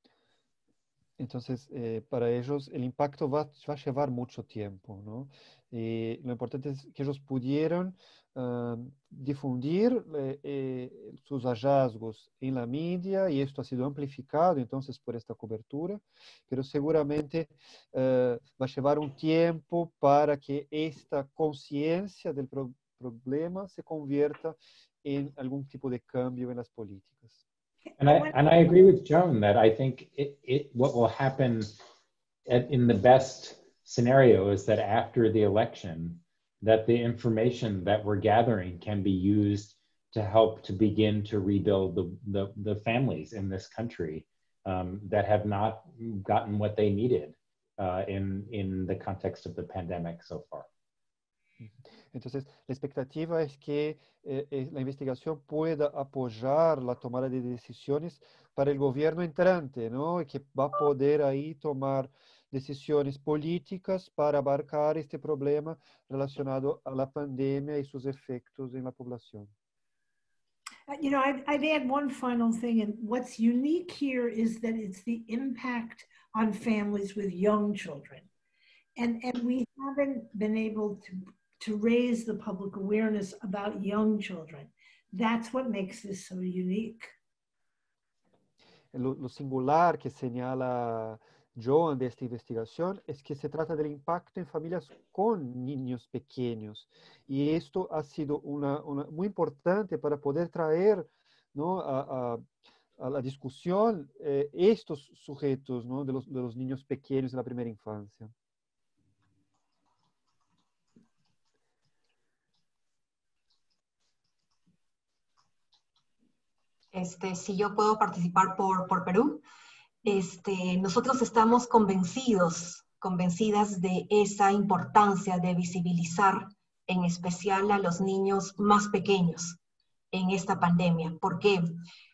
Entonces, eh, para ellos el impacto va, a llevar mucho tiempo, ¿no? Y lo importante es que ellos pudieron uh, difundir eh, eh, sus hallazgos en la media y esto ha sido amplificado entonces por esta cobertura, pero seguramente va a llevar un tiempo para que esta conciencia del pro problema se convierta en algún tipo de cambio en las políticas. And I, and I agree with Joan that I think it, it what will happen at, in the best scenario is that after the election, that the information that we're gathering can be used to help to begin to rebuild the, the, the families in this country um, that have not gotten what they needed uh, in, in the context of the pandemic so far. Entonces, la expectativa es que eh, eh, la investigación pueda apoyar la tomada de decisiones para el gobierno entrante, ¿no? Y que va a poder ahí tomar decisiones políticas para abarcar este problema relacionado a la pandemia y sus efectos en la población. Uh, you know, I'd, I'd add one final thing, and what's unique here is that it's the impact on families with young children. And, and we haven't been able to to raise the public awareness about young children. That's what makes this so unique. Lo, lo singular que señala Joan de esta investigación es que se trata del impacto en familias con niños pequeños. Y esto ha sido una, una muy importante para poder traer ¿no? a, a, a la discusión eh, estos sujetos ¿no? de, los, de los niños pequeños de la primera infancia. Este, si yo puedo participar por, por Perú, este, nosotros estamos convencidos, convencidas de esa importancia de visibilizar en especial a los niños más pequeños en esta pandemia. ¿Por qué?